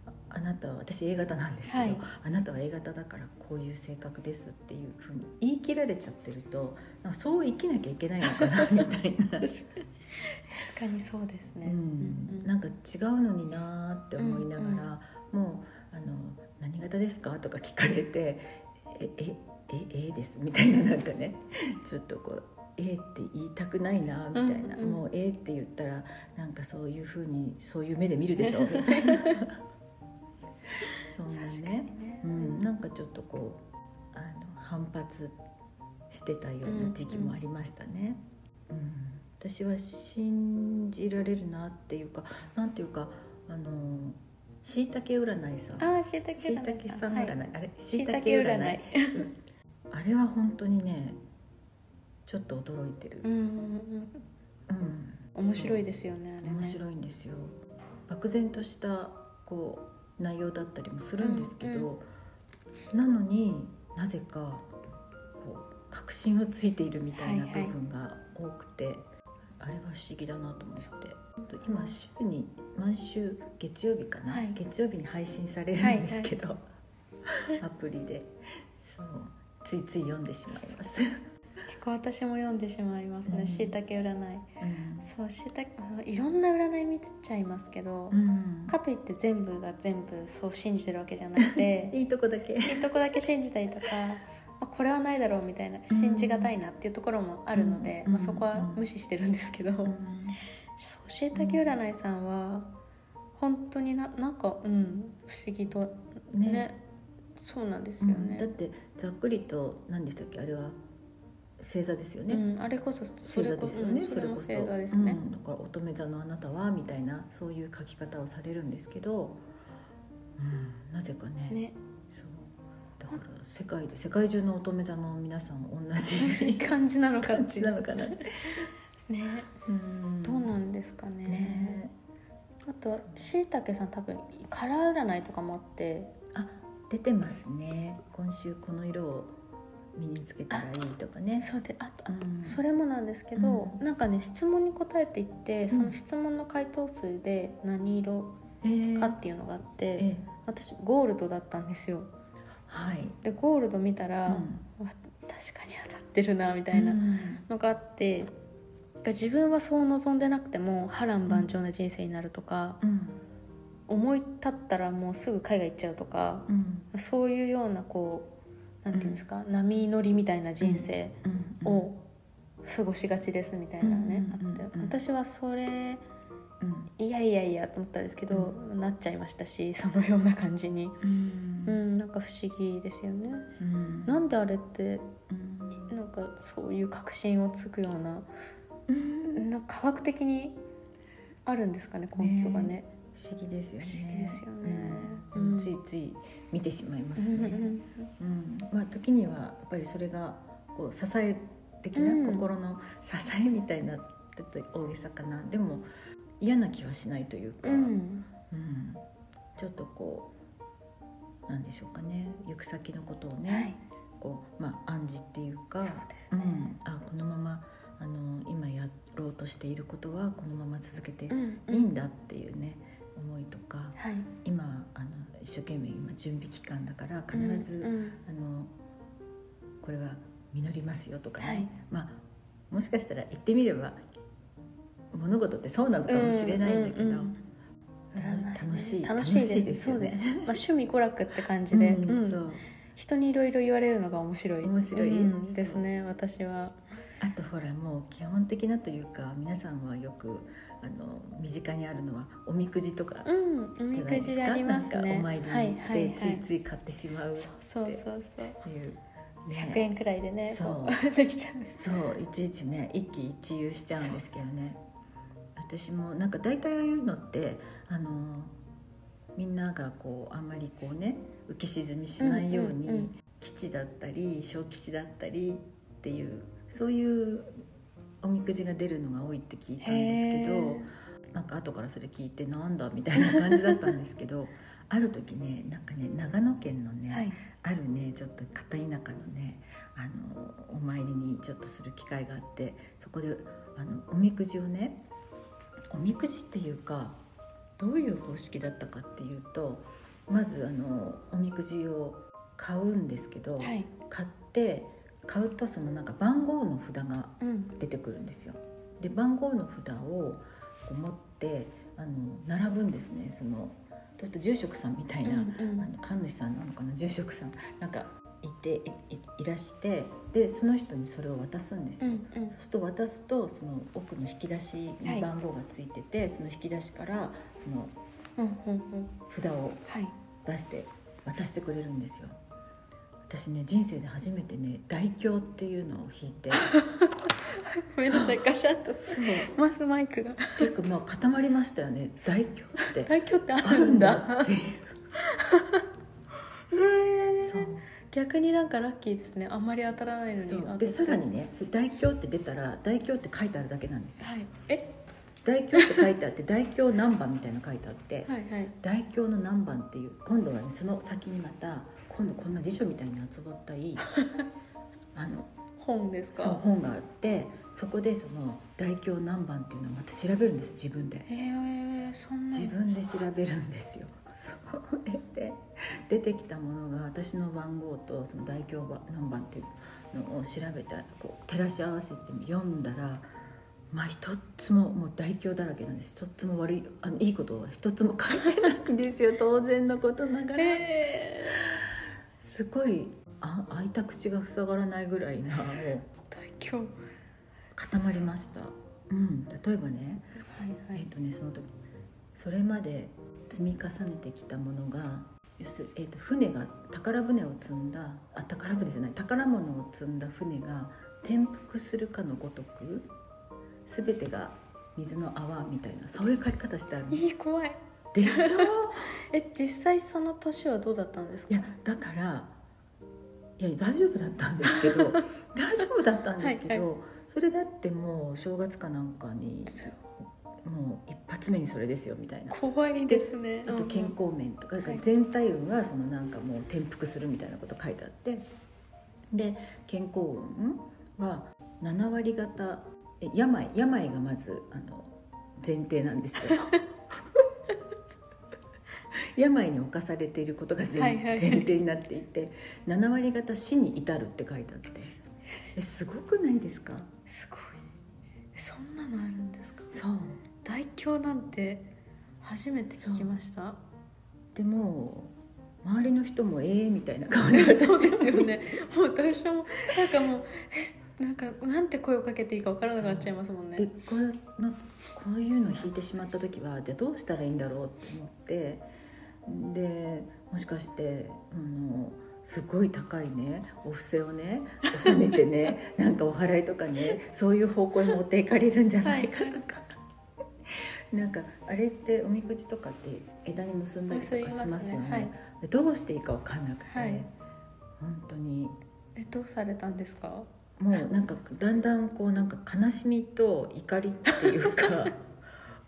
あなたは私 A 型なんですけど、はいあなたは A 型だからこういう性格ですっていうふうに言い切られちゃってるとなんかそう生きなきゃいけないのかなみたい な、確かにそうですうね。ん、なんか違うのになーって思いながら、もうあの「何型ですか?」とか聞かれて「えええええです」みたいななんかね ちょっとこう。A って言いたくないなみたいな、うんうんもう A って言ったらなんかそういうふうにそういう目で見るで しょみたいな そんな確かねにね。うん、なんかちょっとこうあの反発してたような時期もありましたね。うん私は信じられるなっていうかなんていうかあのしいたけ占いさんああ、しいたけしいたけさん占い、はい。あれししいいたたけけ占い占い。あれは本当にねちょっと驚いてる、うんうんううんん、面白いですよね。あれね面白いんですよ漠然としたこう内容だったりもするんですけど、なのになぜかこう確信をついているみたいなは部いはい分が多くて、あれは不思議だなと思って今週に毎週月曜日かな、はい月曜日に配信されるんですけど、 アプリでそうついつい読んでしまいます。結構私も読んでしまいますうんね。しいたけ占い。 うんそう、しいたけ、あのいろんな占い見てちゃいますけど。うんかといって全部が全部そう信じてるわけじゃなく ていいとこだけいいとこだけ信じたりとか、まあ、これはないだろうみたいな信じがたいなっていうところもあるので、うんまあ、そこは無視してるんですけど、うんそうしいたけ占いさんは本当にななんかうん不思議とねそうなんですようんだっね。てざっくりと何でしたっけあれは星座ですようね、ん、あれこそそ星座れこですよね、うんそそれれもこそ星座ですねう。んだから乙女座のあなたはみたいなそういう書き方をされるんですけど、うん、なぜかねね、そうだから世界世界中の乙女座の皆さん同そうい じう感じなのか感ってじいうなのかな、ね、うんどうなんですかね。ねあとしいたけさん多分カラー占いとかもあって、あ出てますね今週この色を身につけたらいいとかねそうであとあうんそれもなんですけど、うなんかね質問に答えていってそうんの質問の回答数で何色えーかっていうのがあって、え私ゴールドだったんですよ。ーはい、でゴールド見たら、うんわ確かに当たってるなみたいなうんのがあって、が自分はそう望んでなくても波乱万丈な人生になるとか、うん思い立ったらもうすぐ海外行っちゃうとかうんそういうようなこうなんていうんですか、波乗りみたいな人生うんを過ごしがちですみたいなね、うんうんうんうんあって私はそれうんいやいやいやと思ったんですけど、なっちゃいましたしそのような感じに、ううんん、なんか不思議ですよね。うんなんであれってうんなんかそういう確信をつくようななんか科学的にあるんですかね根拠がね。不思議ですよね不思議ですよねうんうんついつい見てしまいまうすんうねんうんまあ時にはやっぱりそれがこう支え的な、うん心の支えみたいなちょっと大げさかなでも嫌な気はしないというか、うんうんちょっとこうなんでしょうかね行く先のことをね、はい、こうまあ暗示っていうそうかですうね。ん、あこのままあの今やろうとしていることはこのまま続けてういんうんいんだっていうね、思いとかはい、今あの一生懸命今準備期間だから必ず、うんあのこれは実りますよとかね、はいまあもしかしたら言ってみれば物事ってそうなのかもしれないんだけど、うううん楽楽しい楽しいです楽しいですそようねです、まあ、趣味娯楽って感じで、うんうんそう人にいろいろ言われるのが面白い面白いうんですね私はあとほらもう基本的なというか皆さんはよくあの身近にあるのはおみくじとかうんおみじゃなくいでじすであかりますなんかおね参りにはい行って、はいはいついつい買ってしまうっそうそうそうていう、 100円くらいでねそうこう できちゃうんですそういちいちね一喜一憂しちゃうんですけどね私もなんか大体ああいうのってあのみんながこうあんまりこうね浮き沈みしないよううに、んうんうん基地だったり小吉だったりっていうそういうおみくじが出るのが多いって聞いたへんですけどーなんか後からそれ聞いてなんだみたいな感じだったんですけど ある時ねなんかね長野県のね、はいあるねちょっと片田舎のねあのお参りにちょっとする機会があってそこであのおみくじをねおみくじっていうかどういう方式だったかっていうとまずあのおみくじを買うんですけど、はい、買って買うとそのなんか番号の札がうん、出てくるんですよ。で番号の札をこう持ってあの並ぶんですねそのちょっと住職さんみたいな、うんうんあの神主さんなのかな住職さんなんかいていいいらしてでその人にそれを渡すんですうよ。んうんそうすると渡すとその奥の引き出しに番号がついてて、その引き出しからそのうんうんうん札をはい出して渡してくれるんですよ私ね人生で初めてね大凶っていうのを引いてごめんなさいガシャッとそうっマスマイクがていうかまあ固まりましたよね大凶って大凶ってああるるんんだだっていうへーそう逆になんかラッキーですねあんまり当たらないのにそうあでさらにねそれ大凶って出たら大凶って書いてあるだけなんですよはいえ大凶って書いてあって大凶何番みたいなの書いてあってはいはい大凶の何番っていう今度はねその先にまた今度こんな辞書みたいに厚ぼったいあの本ですそうか本があってそこでその大凶何番っていうのをまた調べるんですよ自分でへえそんな自分で調べるんですよそうで出てきたものが私の番号とその大凶何番っていうのを調べたこう照らし合わせて読んだらまあ一つももう大凶だらけなんです一つも悪いあのいいことは一つも書いてないんですよ当然のことながらへえすごいあ開いた口が塞がらないぐらいなもう大凶は固まりました、うん、例えばね、いはえっ、いとねその時それまで積み重ねてきたものが要するえっと船が宝船を積んだあ宝船じゃない宝物を積んだ船が転覆するかのごとく全てが水の泡みたいなそういう書き方してあるのいい怖いでしょえ実際その年はどうだったんですかいやだからいや大丈夫だったんです けど大丈夫だったんですけど、はそれだってもう正月かなんかにそうもう一発目にそれですよみたいな怖いですねあと健康面とかだから全体運はそのなんかもう転覆するみたいなこと書いてあってで健康運は7割方え病病がまずあの前提なんですよ 病に侵されていることが前,、はいはい前提になっていて7割方死に至るって書いてあってえすごくないですかうんすごいそんなのあるんですかそう大凶なんて初めて聞きましたでも周りの人もええみたいな感じそうですよね。もうどうしようもなんかもうえなんかなんて声をかけていいかわからなくなっちゃいますもんでね。これのこういうのを引いてしまった時はじゃあどうしたらいいんだろうって思ってでもしかしてあのすごい高いねお布施をね納めて ねなんかお祓いとかねそういう方向に持っていかれるんじゃないかとか。なんかあれっておみくじとかって枝に結んだりとかします結びよねますねはいでどうしていいか分かんなくて、はい本当にえどうされたんですか。もうなんかだんだんこうなんか悲しみと怒りっていうか